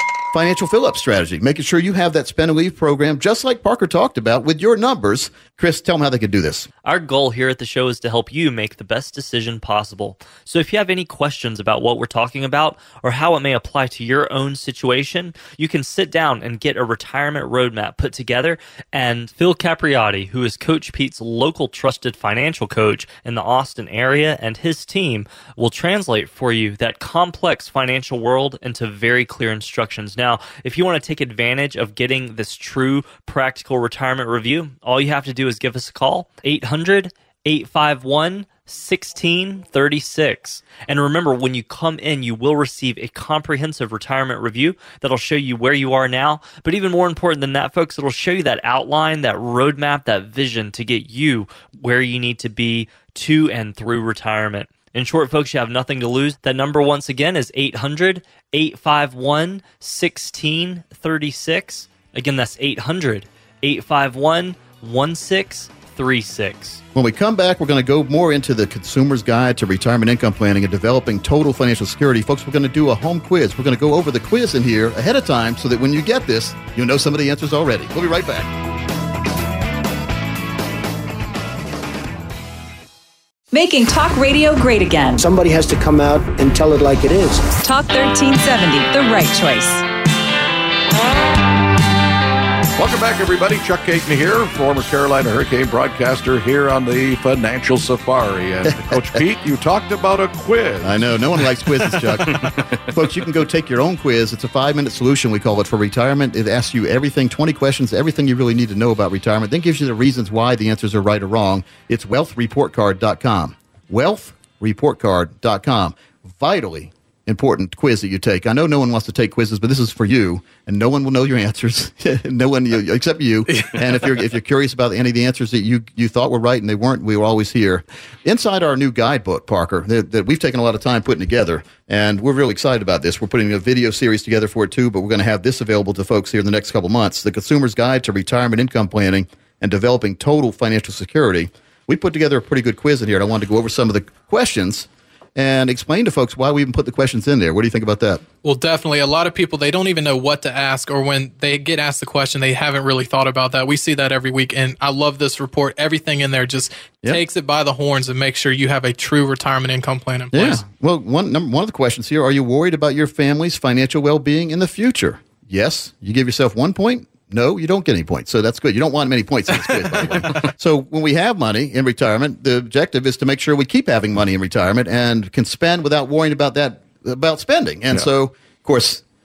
financial fill up strategy, making sure you have that spend and leave program, just like Parker talked about with your numbers. Chris, tell them how they could do this. Our goal here at the show is to help you make the best decision possible. So if you have any questions about what we're talking about or how it may apply to your own situation, you can sit down and get a retirement roadmap put together. And Phil Capriotti, who is Coach Pete's local trusted financial coach in the Austin area, and his team will translate for you that complex financial world into very clear instructions. Now, if you want to take advantage of getting this true practical retirement review, all you have to do is give us a call 800 851 1636. And remember, when you come in, you will receive a comprehensive retirement review that'll show you where you are now. But even more important than that, folks, it'll show you that outline, that roadmap, that vision to get you where you need to be to and through retirement. In short, folks, you have nothing to lose. That number, once again, is 800 851 1636. Again, that's 800 851 1636. When we come back, we're going to go more into the consumer's guide to retirement income planning and developing total financial security. Folks, we're going to do a home quiz. We're going to go over the quiz in here ahead of time so that when you get this, you'll know some of the answers already. We'll be right back. Making talk radio great again. Somebody has to come out and tell it like it is. Talk 1370, the right choice. Welcome back, everybody. Chuck Kaiton here, former Carolina Hurricane broadcaster here on the Financial Safari. And Coach Pete, you talked about a quiz. I know. No one likes quizzes, Chuck. Folks, you can go take your own quiz. It's a five minute solution, we call it, for retirement. It asks you everything 20 questions, everything you really need to know about retirement, then gives you the reasons why the answers are right or wrong. It's wealthreportcard.com. Wealthreportcard.com. Vitally important quiz that you take. I know no one wants to take quizzes, but this is for you, and no one will know your answers. no one you, except you. And if you're if you're curious about any of the answers that you you thought were right and they weren't, we were always here. Inside our new guidebook, Parker, that, that we've taken a lot of time putting together, and we're really excited about this. We're putting a video series together for it too, but we're going to have this available to folks here in the next couple months. The Consumer's Guide to Retirement Income Planning and Developing Total Financial Security. We put together a pretty good quiz in here, and I wanted to go over some of the questions and explain to folks why we even put the questions in there. What do you think about that? Well, definitely. A lot of people, they don't even know what to ask, or when they get asked the question, they haven't really thought about that. We see that every week. And I love this report. Everything in there just Yep. takes it by the horns and makes sure you have a true retirement income plan in place. Yeah. Well, one number, one of the questions here: Are you worried about your family's financial well-being in the future? Yes. You give yourself one point. No, you don't get any points. So that's good. You don't want many points in this quiz, by the way. So when we have money in retirement, the objective is to make sure we keep having money in retirement and can spend without worrying about that about spending. And Yeah. so, of course,